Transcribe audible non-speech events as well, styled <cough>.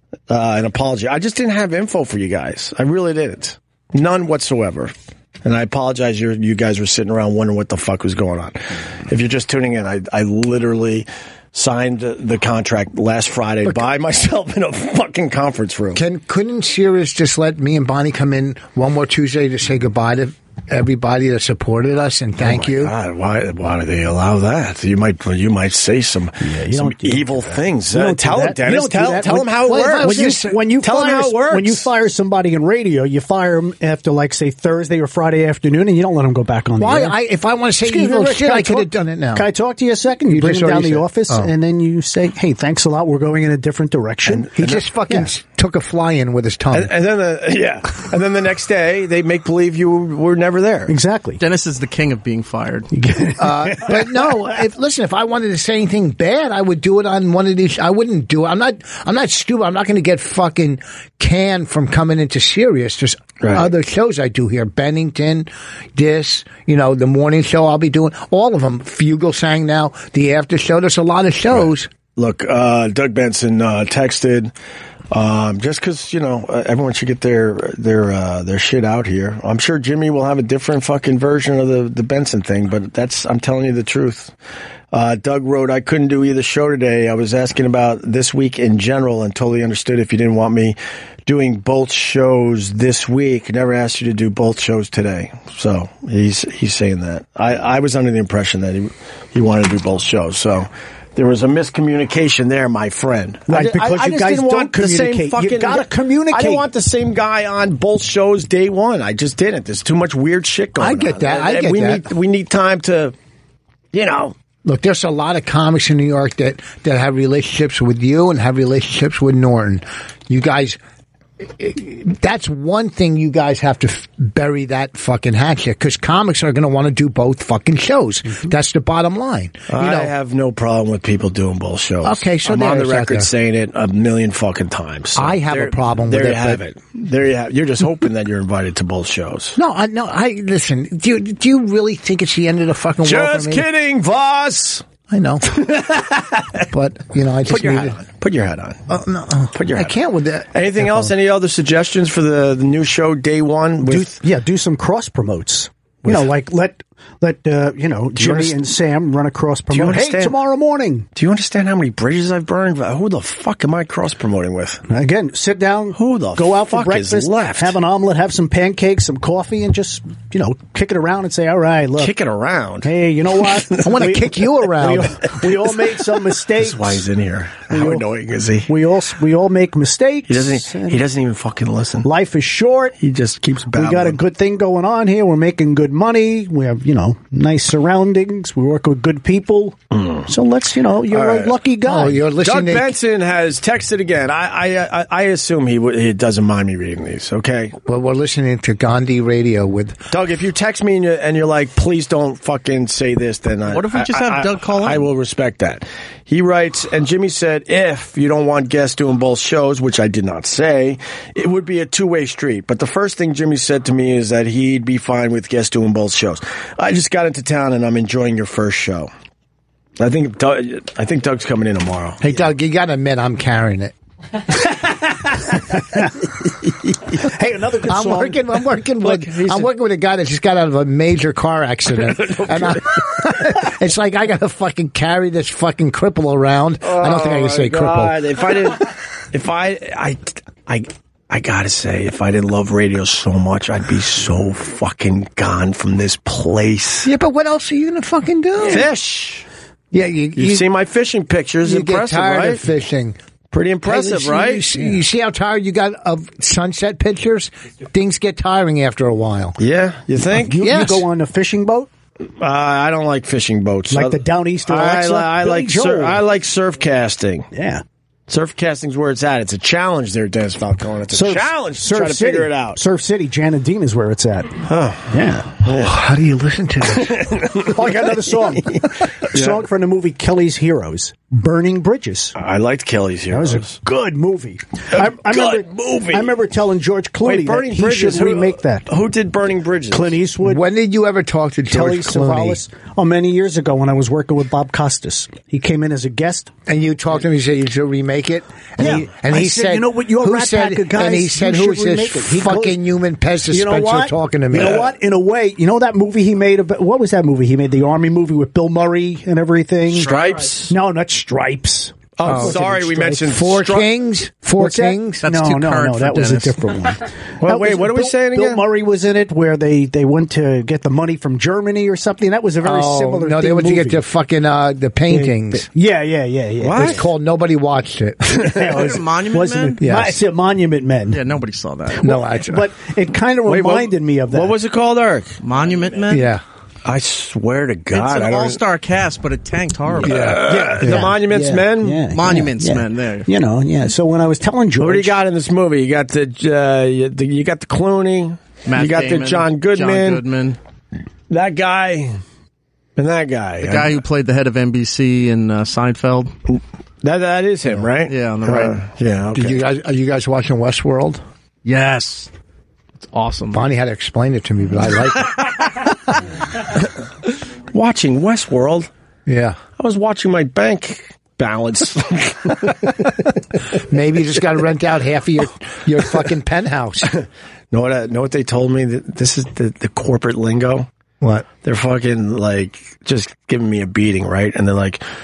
uh, an apology. I just didn't have info for you guys. I really didn't. None whatsoever. And I apologize. You you guys were sitting around wondering what the fuck was going on. If you're just tuning in, I I literally signed the contract last Friday by myself in a fucking conference room. Can couldn't Sears just let me and Bonnie come in one more Tuesday to say goodbye to everybody that supported us, and thank you. God, why why do they allow that? You might you might say some you some don't- you don't evil things. You Uh, don't do tell that. them, You Dennis. don't do Tell, that. tell them how it when- works. when When you, when you tell them fire how it works. when you fire somebody in radio, you fire them after like say Thursday or Friday afternoon, and you don't let them go back on. Why? the air. I, if I want to say Excuse me, evil Rich, shit, can I could talk- have done it now. Can I talk to you a second? You You bring just him down already the said- office, oh. and then you say, "Hey, thanks a lot. We're going in a different direction." he just fucking Yeah. s- took a fly in with his tongue. and, and then the, <laughs> yeah, and then the next day they make believe you were never there. exactly. Dennis is the king of being fired. Uh, but no, if, listen, if I wanted to say anything bad, I would do it on one of these. I wouldn't do it. I'm not, I'm not stupid. I'm not going to get fucking canned from coming into serious. There's Right. other shows I do here. Bennington, this, you know, the morning show I'll be doing all of them. Fugle sang now, the after show. There's a lot of shows. Look, uh, Doug Benson uh, texted. Um, just because you know uh, everyone should get their their uh, their shit out here. I'm sure Jimmy will have a different fucking version of the the Benson thing, but that's I'm telling you the truth. Uh, Doug wrote, I couldn't do either show today. I was asking about this week in general and totally understood if you didn't want me doing both shows this week. Never asked you to do both shows today. So he's he's saying that. I, I was under the impression that he he wanted to do both shows. So there was a miscommunication there, my friend. I Right, di- I, because I you just guys didn't want don't the same communicate. You fucking. gotta I communicate. didn't want the same guy on both shows day one. I just didn't. There's too much weird shit going on. I get that. I And- and get we that. Need, we need time to, you know. Look, there's a lot of comics in New York that, that have relationships with you and have relationships with Norton. You guys, that's one thing you guys have to f- bury that fucking hatchet because comics are going to want to do both fucking shows. That's the bottom line. You Mm-hmm. I know, have no problem with people doing both shows. Okay, so I'm on there the it's out there. record saying it a million fucking times. So I have a there- problem with there it, you have but- it. There you have. You're just hoping that you're invited to both <laughs> shows. no, I no, I listen. Do you, do you really think it's the end of the fucking world for Just me? kidding, Voss. I <laughs> know, but you know, I just Put your needed. hat on. Put your hat on. Oh, no, oh, Put your I hat can't with that. Anything else? Any other suggestions for the, the new show day one? do, With yeah, do some cross promotes. You know, like let let uh, you know Jimmy underst- and Sam run a cross promote. Hey, understand- tomorrow morning Do you understand how many bridges I've burned? Who the fuck am I cross promoting with? again. Sit down. Who the go out for fuck is breakfast? left? Have an omelet. Have some pancakes, some coffee, and just you know kick it around and say, "All right, look, Kick it around. hey, you know <laughs> what? I want to <laughs> We- kick you We all, around. we all made some mistakes. That's why he's in here. How annoying is he? We all we all make mistakes. He doesn't. and He doesn't even fucking listen. life is short. He just keeps babbling. We got a good thing going on here. We're making good money. We have, you know, nice surroundings. We work with good people. So let's, you know, you're Mm. right. a lucky guy. Oh, you're Doug listening. to- Benson has texted again. I I, I, I assume he w- he doesn't mind me reading these. Okay, Well, we're listening to Gandhi Radio with Doug, if you text me and you're, and you're like, please don't fucking say this, then I, What if we just I- have I- Doug call in? I will respect that. He writes, and Jimmy said, if you don't want guests doing both shows, which I did not say, it would be a two way street. But the first thing Jimmy said to me is that he'd be fine with guests doing both shows. I just got into town and I'm enjoying your first show. I think Doug, I think Doug's coming in tomorrow. Hey, Doug, you got to admit I'm carrying it. hey, another good I'm song. <laughs> working. I'm working Look, with. he's I'm a- working with a guy that just got out of a major <laughs> car accident, and I, <laughs> it's like I got to fucking carry this fucking cripple around. I don't think I can say cripple. Oh God, If I didn't, if I, I, I, I gotta say, if I didn't love radio so much, I'd be so fucking gone from this place. Yeah, but what else are you gonna fucking do? Fish. Yeah, you You've you, seen my fishing pictures. you get impressive, tired right? of fishing. Pretty Hey, impressive, listen, right? You see, you see how tired you got of sunset pictures? Things get tiring after a while. yeah, you think? You, Yes. you go on a fishing boat? Uh, I don't like fishing boats. Like I- the Downeaster I, Alexa? I Billy like Joel. sur- I like surf casting. Yeah. Surf casting's where it's at. It's a challenge there, Dennis Falcone. It's a challenge to try to City. figure it out. Surf City, Janadine is where it's at. Yeah. Oh, How do you listen to this? <laughs> Oh, I got <laughs> another song. Song from the movie Kelly's Heroes, Burning Bridges. I liked Kelly's here. That was a good movie. I I good remember, movie. I remember telling George Clooney Wait, Burning that he Bridges. should who- Oh, remake that. Who did Burning Bridges? Clint Eastwood, when did you ever talk to Telly George Clooney? Savalas. Oh, many years ago when I was working with Bob Costas, he came in as a guest. And you talked to him. You said you should remake it. And Yeah. he, and I he said, said, "You know what, you're a who rat said, pack of guys, And he you said, should "Who's remake it." this He fucking goes- human pest You know dispenser what? talking to me?" You know what? In a way, you know that movie he made. About, what was that movie he made? The army movie with Bill Murray and everything. Stripes. No, not Stripes. Oh, sorry, we mentioned Four Stri- Kings. Four What's that? Kings. That's no, too no, current no. for that was Dennis. a different one. <laughs> Well, That wait, was- what are we Bill- saying Bill again? Murray was in it, where they they went to get the money from Germany or something. That was a very Oh, similar. no, they themed went to get movie. the fucking uh, the paintings. Yeah, yeah, yeah, yeah. What? It's called Nobody Watched <laughs> It. Yeah, it was- Wasn't Oh, it Monument wasn't Men? It, Yes. Yes. it Monument Men. Yeah, nobody saw that. no, actually, <laughs> But it kind of Wait, what- reminded me of that. What was it called, Eric? Monument Men. yeah, I swear to It's God, I an don't. all-star cast, but it tanked horribly. Yeah, The Monuments Men? Monuments Men, there. You know, yeah. So when I was telling George, What do you got in this movie? You got the uh, you, the, you got the Clooney. Matt you got the Damon, John Goodman, John Goodman, that guy, and that guy. the guy who played the head of NBC in uh, Seinfeld. that that is him, right? Uh, Yeah, on the right. yeah, okay. did you guys are you guys watching Westworld? Yes, it's awesome. Bonnie had to explain it to me, but I like <laughs> it. watching Westworld? Yeah, I was watching my bank balance. <laughs> maybe you just got to rent out half of your your fucking penthouse. know what? I, know what they told me? That this is the, the corporate lingo. <laughs> What? They're fucking like just giving me a beating, right? And they're like,